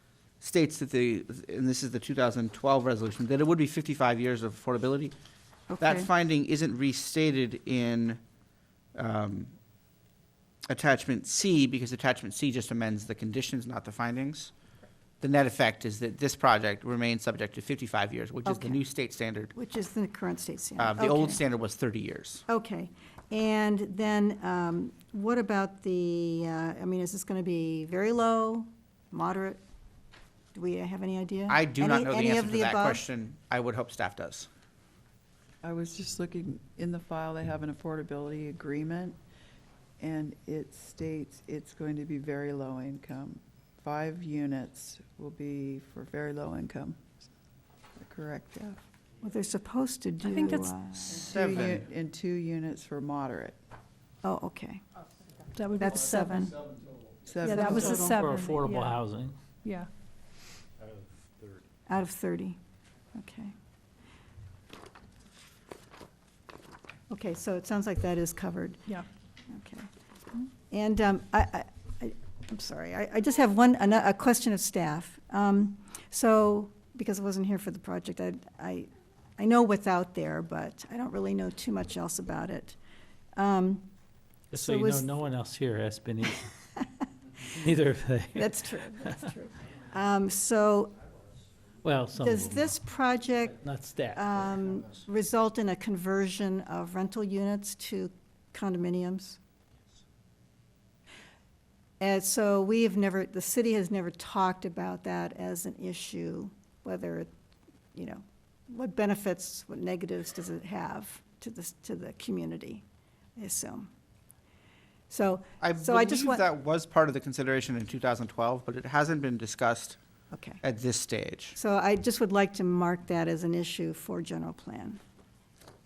states that the, and this is the 2012 resolution, that it would be 55 years of affordability. That Okay. finding isn't restated in um, attachment C, because attachment C just amends the conditions, not the findings. The net effect is that this project remains subject to 55 years, which is the Okay. new state standard. Which is the current state Uh, standard? The old Okay. standard was 30 years. Okay, and then um, what about the, uh, I mean, is this going to be very low, moderate? Do we have any idea? I do not Any- know the any answer of to the that above? question. I would hope staff does. I was just looking, in the file, they have an affordability agreement, and it states it's going to be very low income. Five units will be for very low income. Correct, Jeff? Well, they're supposed to do. I think that's- uh, Two Seven. uni- And two units for moderate. Oh, okay, That would be that's seven. Seven that was a total. se- seven, For affordable yeah. housing. Yeah. Out of 30, okay. Okay, so it sounds like that is covered. Yeah. Okay. And um, I, I- I, I'm sorry, I, I just have one, ano- a question of staff. Um, So, because I wasn't here for the project, I, I, I know what's out there, but I don't really know too much else about it. Um, Just So so you know, was- no one else here has been, either- neither have they. That's true, that's true. Um, So, Well, some does of them, this project not staff. but- um, result in a conversion of rental units to condominiums? And so we have never, the city has never talked about that as an issue, whether, you know, what benefits, what negatives does it have to the, to the community, I assume. So, I So I just believe want- that was part of the consideration in 2012, but it hasn't been discussed okay. at this stage. So I just would like to mark that as an issue for general plan.